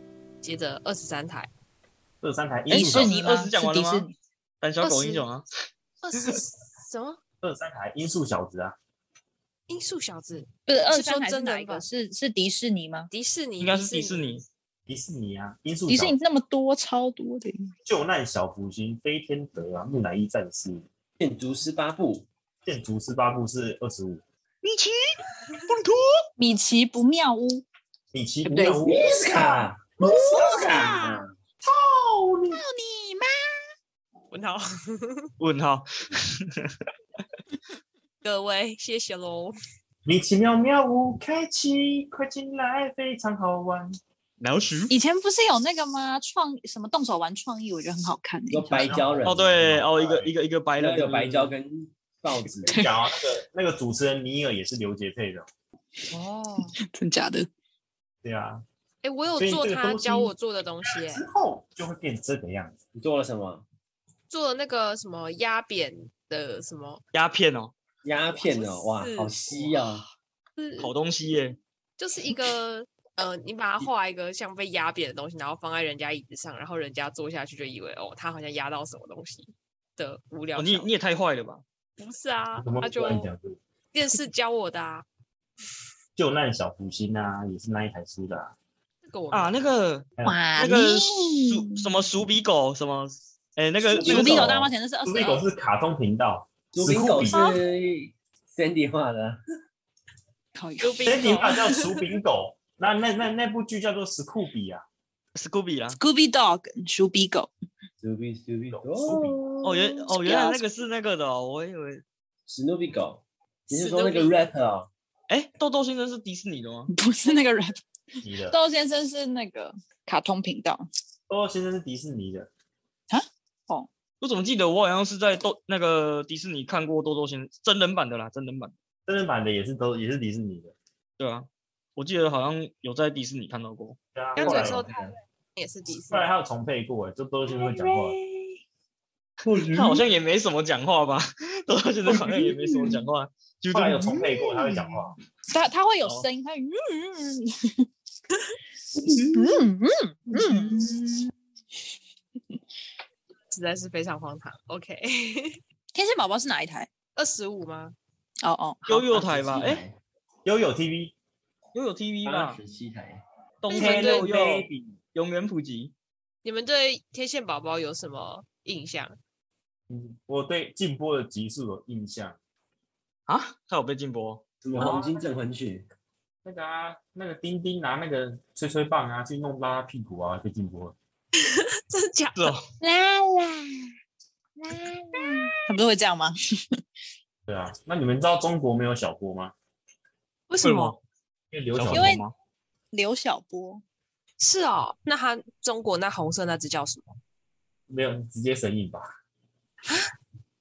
接着二十三台，二十三台哎，英是是雄，你你二吗十讲完是了迪士吗？胆小狗20英雄啊，二十什么二十三台音速小子啊，音速小子，不是二是三说台是真哪啊人一个？版是是迪士尼吗？迪士尼应该是迪士尼，尼。迪士尼啊，音速迪小士尼那么多，超多的。救难小福星、飞天德啊、木乃伊战士、建筑师八部，建筑十八部是二十五，米奇，蹦图，米奇不妙屋，米奇对妙屋啊莫斯卡，莫斯卡，文 豪，问号，各位谢谢喽。米奇妙妙屋开启，快进来，非常好玩。老 鼠。以前不是有那个吗？创什么动手玩创意，我觉得很好看欸。有白胶人，哦，对，哦，一个一个一个白还有人，有白胶跟报 纸，讲啊，那个那个主持人尼尔也是刘杰配的， 哦，真假的？对啊，哎，我有所以做这个他东教西我做的东西，哎之，后就会变这个样子。你做了什么？做了那个什么压扁的什么，鸦片哦，鸦片哦，哇哇是，好稀哦，是好东西耶，就是一个 呃，你把它画一个像被压扁的东西，然后放在人家椅子上，然后人家坐下去就以为哦，他好像压到什么东西的无聊哦，小。你你也太坏了吧！不是啊怎么，他会就突然讲这个电视教我的啊，救难小福星啊，也是那一台出的、啊。这个我啊，没那个哇，那个鼠什么鼠比狗什么，哎，那个鼠比那狗个大冒险那啊是二朱十比狗二，是卡通频道，朱史宾酷狗比是 Sandy 画的，靠腰有那冰你狗版叫鼠饼狗，那那那那部剧叫做《史酷比》啊， Scooby 啦。 Scooby Dog 鼠比狗，朱比朱比朱比哦原哦不原来要那个是那个的哦，我以为史努比狗，你是史说那个努比 rap 哦？哎豆豆先生是迪士尼的吗？ 不是 那个人。你的。豆先生是那个卡通频道，豆豆先生是迪士尼的，我怎么记得我好像是在豆那个迪士尼看过豆豆先生真人版的啦，真人版的真人版的也是都也是迪士尼的。对啊，我记得好像有在迪士尼看到过。对啊刚后才来说后他也是迪士尼来，还有重配过，哎，这豆豆先生会讲话。嗯嗯他好像也没什么讲话吧， 豆豆先生好像也没什么讲话，就后来有重配过，他会讲话。他他会有哦声音，他 会嗯嗯嗯嗯。实在是非常荒唐。OK， 天线宝宝是哪一台？二十五吗？哦哦，悠悠台吧，哎，哎，悠悠 TV，悠悠 TV 八吧，十七台，东日本森队悠 Hello 悠 Baby，永远普及。你们对天线宝宝有什么印象？ 嗯我对禁播的集数有印象。啊，他有被禁播，哦什么黄金镇魂曲，那个啊，那个丁丁拿那个吹吹棒啊，去弄拉拉屁股啊，被禁播了。真的假是的？哦，啦啦啦啦，他不是会这样吗？对啊，那你们知道中国没有小波吗？为为什么？？因为刘小小红因为吗？刘晓波是哦，那他中国那红色那只叫什么？没有直接神隐吧？